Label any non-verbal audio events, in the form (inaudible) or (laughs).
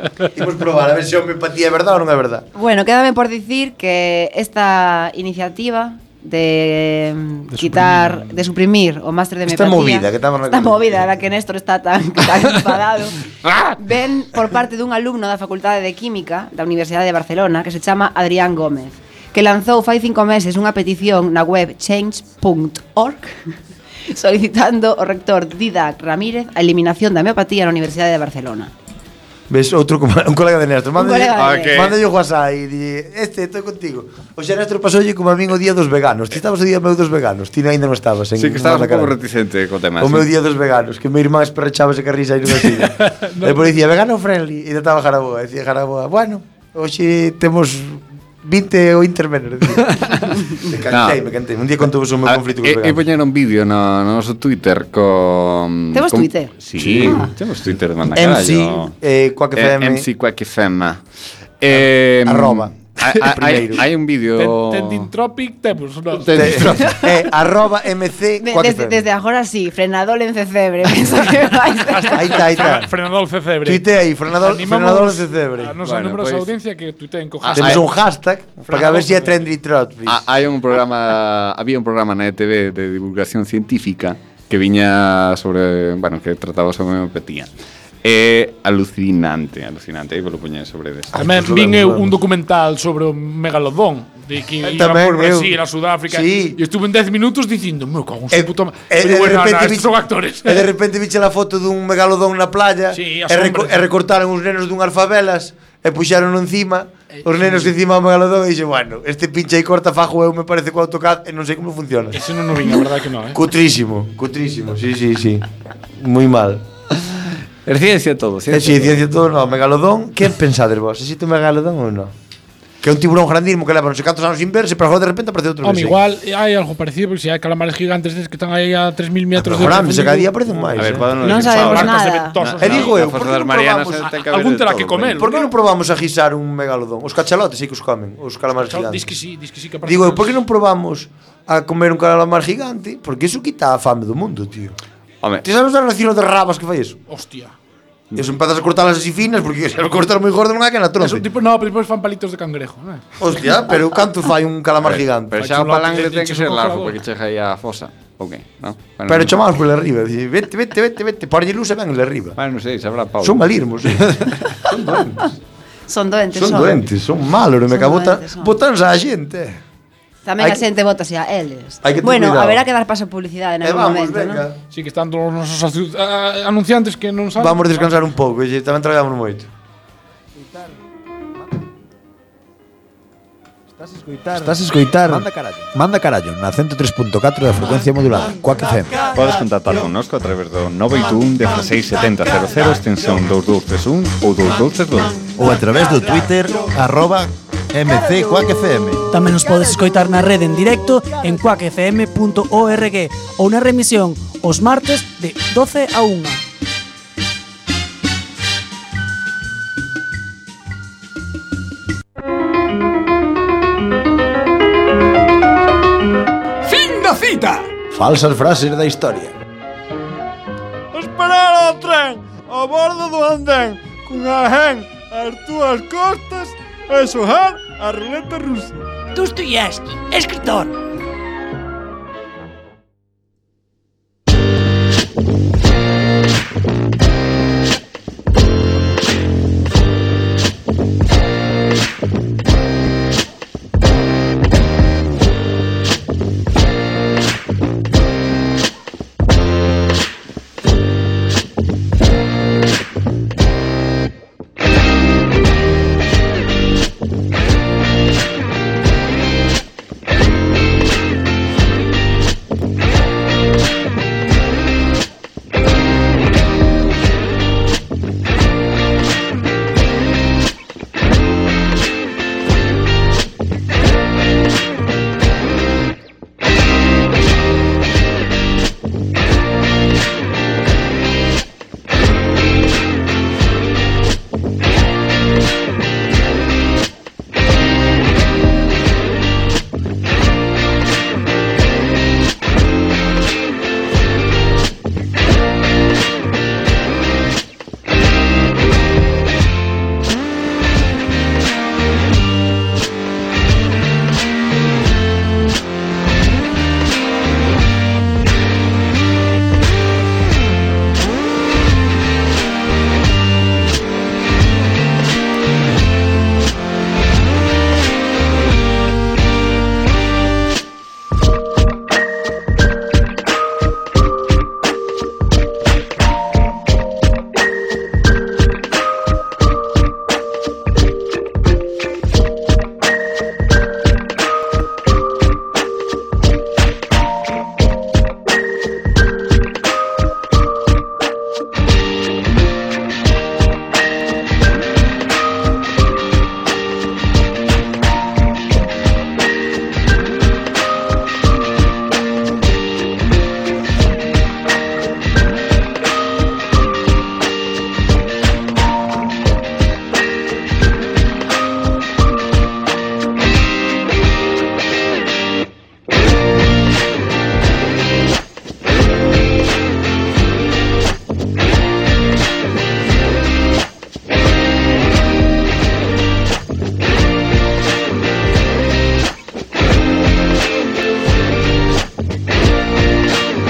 Imos probar a ver se o meu patía é verdade ou non é verdade. Bueno, quédame por dicir que esta iniciativa de, de quitar, suprimir. de suprimir o máster de esta homeopatía. Movida, que estamos Está movida da que Néstor está tan, (laughs) tan enfadado. (laughs) Ah. ven por parte dun alumno da Facultade de Química da Universidade de Barcelona que se chama Adrián Gómez, que lanzou fai cinco meses unha petición na web change.org (laughs) solicitando o rector Didac Ramírez a eliminación da homeopatía na Universidade de Barcelona. Ves outro como (laughs) un colega de Néstor, mándalle, okay. mándalle yo WhatsApp e di, "Este, estou contigo". O xa Néstor pasoulle como a min o día dos veganos. Ti estabas o día meu dos veganos, ti ainda non estabas en Sí, que estabas un pouco reticente co tema. O sí. meu día dos veganos, que meu irmán esperrachaba ese carrisa aí nunha (laughs) silla. no. E por dicía, "Vegano friendly" e trataba jaraboa, e dicía jaraboa, "Bueno, hoxe temos 20 o intervenir. (laughs) me cantei, no. me cantei. Un día contou vos o meu conflito cos. E, e poñer un ah, eh, eh, vídeo no, no noso Twitter con... Temos con... Twitter? Sí, sí. Ah. temos Twitter de manda MC, eh, Quack FM. Eh, MC Quack FM. Eh, Arroba hai, hai un vídeo. Tendintropic temos no? Tendintropic (laughs) eh, arroba mc de, desde, desde agora sí Frenadol en Cecebre (laughs) Aí está, aí está. Frenadol Cecebre. Tuite aí Frenadol, frenadol Cecebre A nosa bueno, numerosa pues, audiencia que tuiteen co ah, hashtag. Temos un hashtag para ver se si é Tendintropic ah, Hai un programa Había un programa na ETV de divulgación científica que viña sobre, bueno, que trataba sobre homeopatía é alucinante, alucinante, aí lo poñer sobre desto. Tamén vin eu un documental sobre o megalodón de que eh, iba por Brasil, eu. a Sudáfrica sí. e estuve en 10 minutos dicindo, meu cago, eh, puta, eh, pero eh, bueno, de repente son actores. E de repente viche a foto dun megalodón na playa sí, e, reco e recortaron uns nenos dunhas favelas e puxaron encima os nenos encima do megalodón e dixen, bueno, este pinche aí corta fajo eu me parece co AutoCAD e non sei como funciona. Ese non o vin, a verdade que non, eh. Cutrísimo, cutrísimo, sí, sí, sí. Moi mal. É ciencia todo, ciencia. É si, ciencia todo, no, megalodón, que pensades vos? (laughs) Existe un megalodón ou non? Que é un tiburón grandísimo que leva non sei cantos anos sin verse, pero agora de repente aparece outro. Home, igual hai algo parecido, porque se hai calamares gigantes destes que están aí a 3000 metros de profundo. se cada día aparecen máis. A ver, eh? non sabemos nada. E eh, digo eu, por que non probamos algún terá que comer. Por que non probamos a guisar un megalodón? Os cachalotes sí que os comen, os calamares gigantes. Que sí, dis que sí que Digo eu, por que non probamos a comer un calamar gigante? Porque iso quita a fame do mundo, tío. Home. Ti sabes o racilo de rabas que fai eso? Hostia. E se empezas a cortalas así finas, porque se cortas moi gordo non hai que na tronte. Eso, tipo, no, pero depois fan palitos de cangrejo, Eh? Hostia, pero canto fai un calamar gigante? Pero xa o palangre ten que ser largo, porque chega aí a fosa. Ok, no? Bueno, pero chamamos pola arriba, dice, vete, vete, vete, vete, porlle luz e ven el arriba. Bueno, non sei, sabrá Pau. Son malirmos. (laughs) son doentes. Son doentes, son. Son doentes, son malos, me acabota, botanse a xente. Tamén Hay... a xente vota a eles. Hay que bueno, cuidado. haberá que dar paso a publicidade en eh, algún vamos, momento, venga. ¿no? Sí, que están todos os nosos anunciantes que non saben. Vamos descansar un pouco, e tamén traballamos moito. Estás a escoitar. Estás. Manda carallo. Manda carallo na 103.4 da frecuencia modulada. Coac FM. Podes contactar connosco a través do 921 167000 extensión 2231 ou 2232 ou a través do Twitter arroba MC Quack FM. Tamén nos podes escoitar na rede en directo en quackfm.org ou na remisión os martes de 12 a 1. Falsas frases da historia. Esperar ao tren ao bordo do andén cunha gen ás túas costas a xogar ¿eh? a ruleta rusa. Dostoyevsky, escritor,